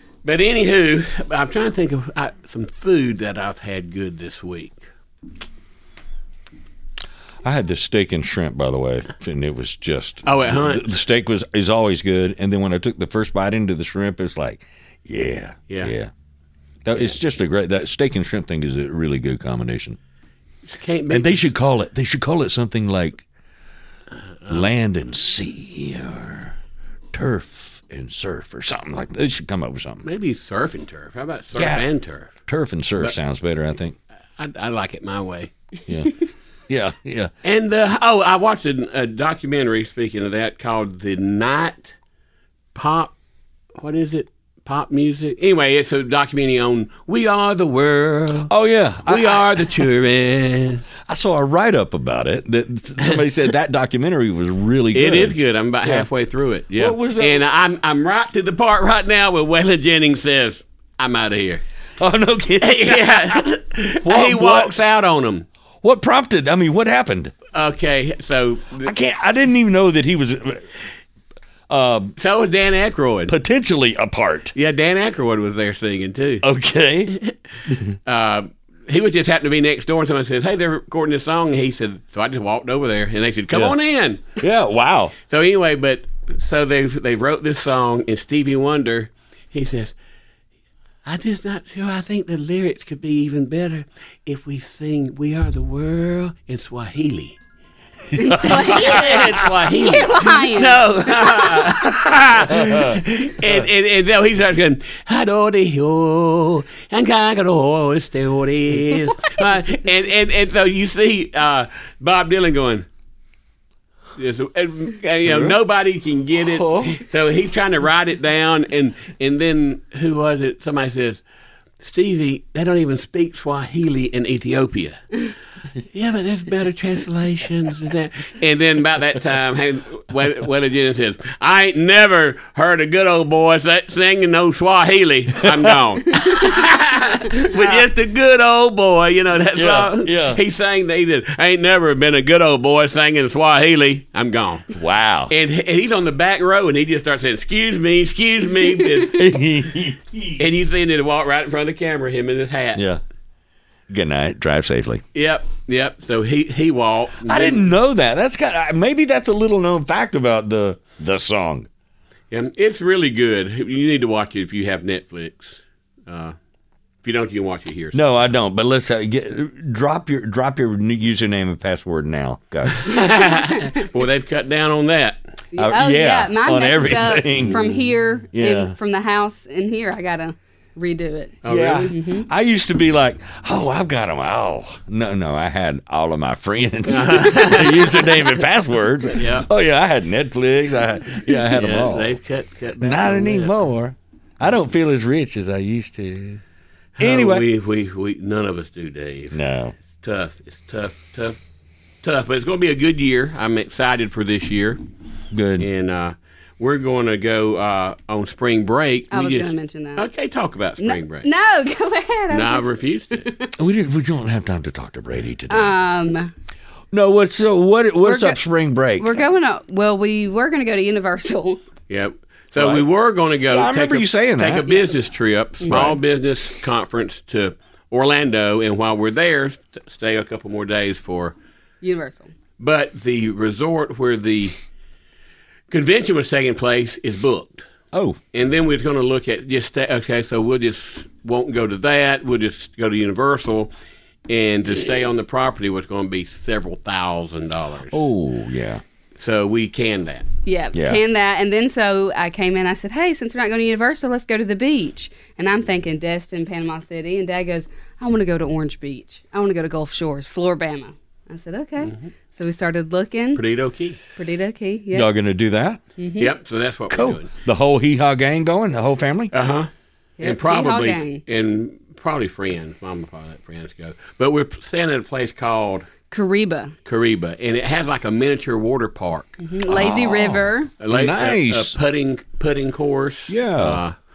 But anywho, I'm trying to think of uh, some food that I've had good this week. I had this steak and shrimp, by the way, and it was just. Oh, at Hunt's. The, the steak was is always good, and then when I took the first bite into the shrimp, it's like, yeah, Yeah. yeah. That, It's just a great that steak and shrimp thing is a really good combination. Just can't make And they should call it. They should call it something like land and sea or turf and surf or something like that. They should come up with something. maybe surf and turf. How about surf Yeah. and turf? Turf and surf sounds better, I think. I, I like it my way. Yeah, yeah, yeah. And the oh, I watched a, a documentary. Speaking of that, called the Night Pop. What is it? Pop music. Anyway, it's a documentary on "We Are the World." Oh yeah, I, We are the children. I saw a write up about it that s- somebody said that documentary was really good. It is good. I'm about halfway through it. Yeah. What was that? And I'm I'm right to the part right now where Waylon Jennings says, "I'm out of here." Oh no kidding. yeah. What- he what? walks out on him. what prompted? I mean, what happened? Okay. So I can't. I didn't even know that he was uh, so is Dan Aykroyd. potentially a part. yeah, Dan Aykroyd was there singing too. Okay. uh, he was just happened to be next door, and someone says, "Hey, they're recording this song." And he said, "So I just walked over there," and they said, "Come Yeah. on in." Yeah. Wow. So anyway, but so they they wrote this song, and Stevie Wonder, he says, "I just not sure. I think the lyrics could be even better if we sing "We Are the World" in Swahili." Yeah, Swahili. You're lying. No. and, and, and no, he starts going, Hadorio, and Kagaro, stories. Uh, and, and, and so you see uh, Bob Dylan going, yes, uh, and, and, you know, nobody can get it. Huh? So he's trying to write it down. And, and then who was it? Somebody says, Stevie, they don't even speak Swahili in Ethiopia. yeah, but there's better translations than that. And then by that time, hey, what, what did Jenna says, I ain't never heard a good old boy sa- singing no Swahili. I'm gone. but just a good old boy, you know, that's Yeah, all. yeah. He sang, he did, I ain't never been a good old boy singing Swahili. I'm gone. Wow. And, and he's on the back row, and he just starts saying, "Excuse me, excuse me," and, and you see him walk right in front of the camera, him in his hat. yeah. Good night. Drive safely. Yep, yep. So he he walked. I didn't know that. That's kind of, maybe that's a little known fact about the the song. And it's really good. You need to watch it if you have Netflix. Uh, if you don't, you can watch it here. No, I don't. But let's uh, get, drop your drop your new username and password now, guys. Boy, they've cut down on that. Uh, oh yeah, yeah, mine on messes everything. up from here Yeah. and from the house and here. I gotta redo it. Oh, yeah, really? Mm-hmm. I used to be like, oh, I've got them. Oh, no, no, I had all of my friends' username and passwords. Yeah. Oh yeah, I had Netflix. I had, yeah, I had them Yeah, all. They've cut cut down. Not on that. anymore. I don't feel as rich as I used to. Oh, Anyway, we, we we none of us do, Dave. no. It's tough. It's tough. Tough. Tough. But it's going to be a good year. I'm excited for this year. Good. and uh, we're going to go uh, on spring break. I We was just- gonna mention that. Okay, talk about No, spring break. No, no, go ahead. I was I just- refused it. We, didn't, we don't have time to talk to Brady today. um, no, what's so what what's We're go- up spring break? we're going to. Well, we were gonna go to Universal. yep. So we were going to go. Yeah, I take remember a, you saying take that. a business trip, small Right. business conference to Orlando, and while we're there, st- stay a couple more days for. Universal. But the resort where the convention was taking place is booked. oh, And then we're going to look at just stay, okay. So we'll just won't go to that. We'll just go to Universal, and to stay on the property was going to be several thousand dollars. oh yeah. So we can that. Yeah, Yeah. can that. And then so I came in. I said, "Hey, since we're not going to Universal, let's go to the beach." And I'm thinking Destin, Panama City, and Dad goes, "I want to go to Orange Beach. I want to go to Gulf Shores, Floribama." I said, "Okay." So we started looking. Perdido Key. Perdido Key. Yeah. Mm-hmm. Y'all gonna do that? Yep. So that's what we're Mm-hmm. Cool. doing. The whole hee haw gang going, the whole family. Uh huh. Yeah, and probably Yeehaw gang. and probably friends. Mom and probably let friends go. But we're staying at a place called Kariba, Kariba, and it has like a miniature water park. Mm-hmm. Oh, Lazy River. A lake- a- Nice. A, putting putting course. Yeah. Uh,